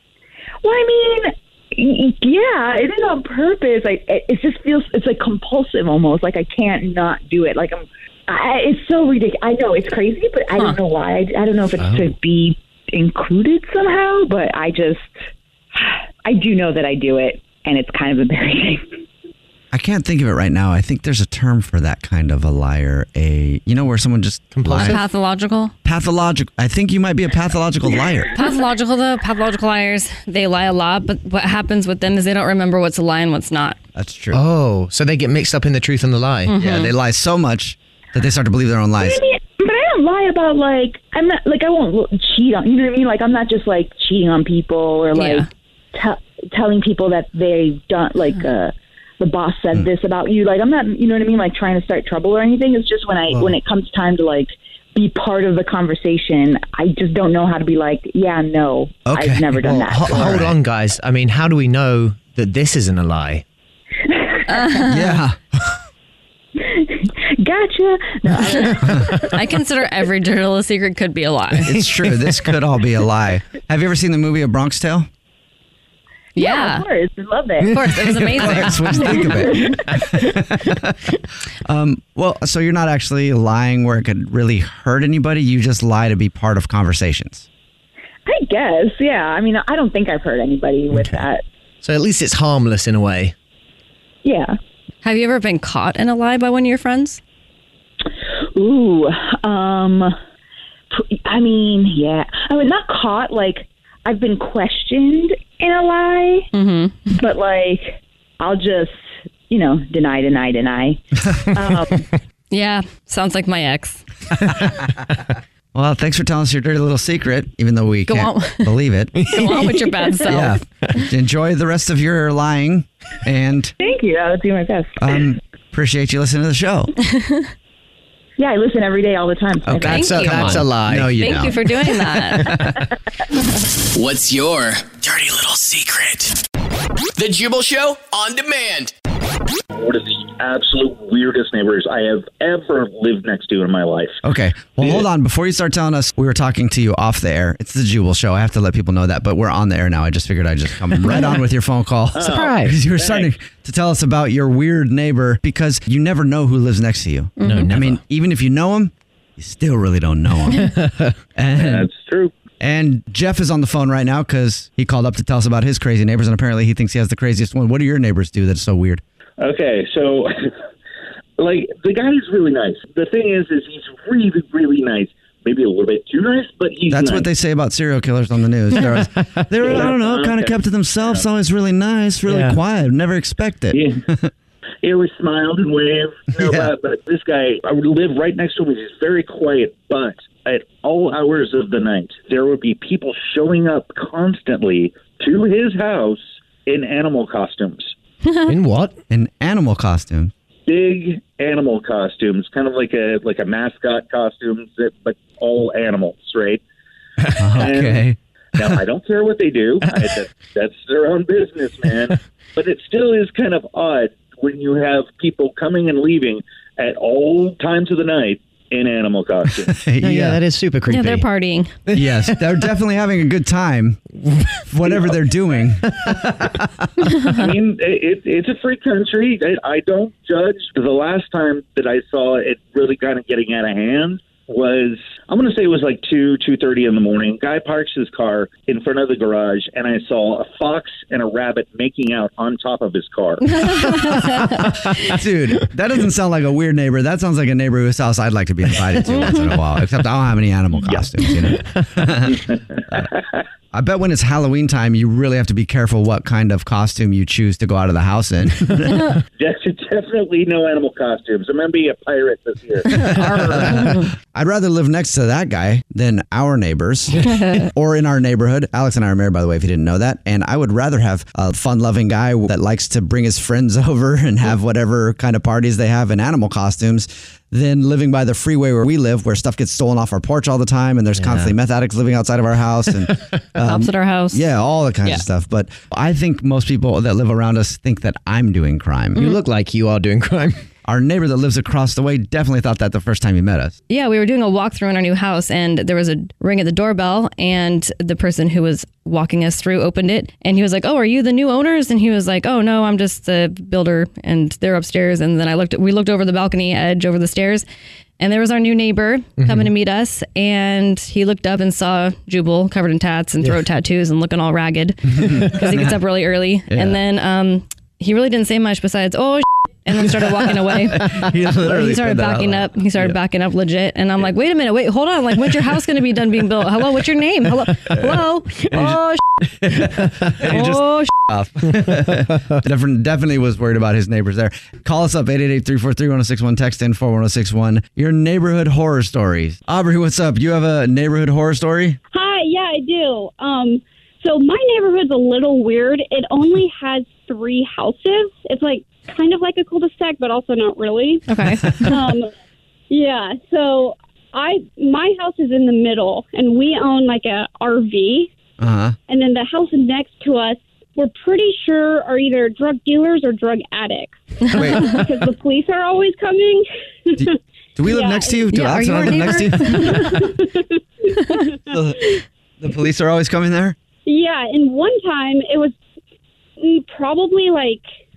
Well, I mean, y- yeah, it is on purpose. Like it, it just feels it's like compulsive almost. Like I can't not do it. Like I'm. I, it's so ridiculous. I know it's crazy, but I don't know why. I, I don't know if it's to be included somehow, but I just I do know that I do it, and it's kind of embarrassing. I can't think of it right now. I think there's a term for that kind of a liar. A you know where someone just lies. Pathological. pathological. I think you might be a pathological liar. Pathological though, pathological liars, they lie a lot, but what happens with them is they don't remember what's a lie and what's not. That's true. Oh, so they get mixed up in the truth and the lie. Mhm. Yeah, they lie so much that they start to believe their own lies. I mean, but I don't lie about like I'm not like I won't l- cheat on you know what I mean. Like I'm not just like cheating on people or like te- telling people that they don't like uh, the boss said Mm. this about you. Like I'm not you know what I mean. Like trying to start trouble or anything. It's just when I Wow. when it comes time to like be part of the conversation, I just don't know how to be like yeah no. I've never done Well, that. ho- hold on, guys. I mean, how do we know that this isn't a lie? Uh-huh. yeah. gotcha. No, I consider every journal a secret could be a lie. It's true. This could all be a lie. Have you ever seen the movie A Bronx Tale? Yeah. Of course. I love it. Of course. It was amazing. Of course, what'd you think of Um, well, so you're not actually lying where it could really hurt anybody. You just lie to be part of conversations. I guess yeah. I mean I don't think I've hurt anybody with that. So at least it's harmless in a way. Yeah. Have you ever been caught in a lie by one of your friends? Ooh, um, pr- I mean, yeah, I mean, not caught. Like, I've been questioned in a lie, mm-hmm. but like, I'll just, you know, deny, deny, deny. um, Yeah. Sounds like my ex. Well, thanks for telling us your dirty little secret, even though we Go can't on. believe it. Go on with your bad self. Yeah. Enjoy the rest of your lying and thank you. I'll do my best. um, appreciate you listening to the show. yeah, I listen every day, all the time. Okay. That's a- Come that's on. a lie. No, you Thank don't. you for doing that. What's your dirty little secret? The Jubal Show on demand. One of the absolute weirdest neighbors I have ever lived next to in my life. Okay. Well, hold on. Before you start telling us, we were talking to you off the air. It's the Jubal Show. I have to let people know that, but we're on the air now. I just figured I'd just come right on with your phone call. Oh, Surprise. You were starting to tell us about your weird neighbor because you never know who lives next to you. No, Mhm. I mean, even if you know him, you still really don't know him. That's true. And Jeff is on the phone right now because he called up to tell us about his crazy neighbors, and apparently he thinks he has the craziest one. What do your neighbors do that's so weird? Okay, so like the guy is really nice. The thing is, is he's really, really nice. Maybe a little bit too nice, but he's That's nice. what they say about serial killers on the news. They're, always- they're I don't know, kind of kept to themselves, always really nice, really Yeah. quiet. Never expect it. He always smiled and waved. You know, but, but this guy, I would live right next to him. He's very quiet, but at all hours of the night, there would be people showing up constantly to his house in animal costumes. In what? An animal costume. Big animal costumes, kind of like a like a mascot costumes, that, but all animals, right? Okay. Now I don't care what they do; I, that, that's their own business, man. But it still is kind of odd when you have people coming and leaving at all times of the night in animal costumes. No, yeah. that is super creepy. Yeah, they're partying. yes, they're definitely having a good time, whatever they're doing. I mean, it, it, it's a free country. I, I don't judge. The last time that I saw it really kind of getting out of hand was I'm going to say it was like two two thirty in the morning. Guy parks his car in front of the garage, and I saw a fox and a rabbit making out on top of his car. Dude, that doesn't sound like a weird neighbor. That sounds like a neighbor whose house I'd like to be invited to once in a while, except I don't have any animal costumes, you know? I bet when it's Halloween time, you really have to be careful what kind of costume you choose to go out of the house in. Yes, definitely no animal costumes. I'm going to be a pirate this year. I'd rather live next to that guy than our neighbors or in our neighborhood. Alex and I are married, by the way, if you didn't know that. And I would rather have a fun loving guy that likes to bring his friends over and have whatever kind of parties they have in animal costumes than living by the freeway where we live, where stuff gets stolen off our porch all the time and there's constantly meth addicts living outside of our house and um, Cops at our house. Yeah, all the kinds Yeah. of stuff. But I think most people that live around us think that I'm doing crime. You Mhm. look like you are doing crime. Our neighbor that lives across the way definitely thought that the first time he met us. Yeah, we were doing a walkthrough in our new house, and there was a ring at the doorbell, and the person who was walking us through opened it, and he was like, "Oh, are you the new owners?" And he was like, "Oh no, I'm just the builder." And they're upstairs, and then I looked. We looked over the balcony edge over the stairs, and there was our new neighbor Mm-hmm. coming to meet us, and he looked up and saw Jubal covered in tats and throat tattoos and looking all ragged because he gets up really early, Yeah. and then um, he really didn't say much besides, "Oh." And then started walking away. He literally He started said that out backing up. loud. He started backing up legit, and I'm like, wait a minute, wait, hold on. Like, when's your house going to be done being built? Hello, what's your name? Hello, hello. Oh, And he just Oh, off. Defin- definitely was worried about his neighbors there. Call us up 888-343-1061, text in 41061. Your neighborhood horror stories. Aubrey, what's up? You have a neighborhood horror story? Hi, yeah, I do. Um, so my neighborhood's a little weird. It only has three houses. It's like kind of like a cul-de-sac, but also not really. Okay. um, yeah. So I my house is in the middle, and we own like a RV, Uh-huh. and then the house next to us. We're pretty sure are either drug dealers or drug addicts because the police are always coming. Do we live next to you? Do Alex and I live next to you? the, the police are always coming there? Yeah, and one time it was mm, probably like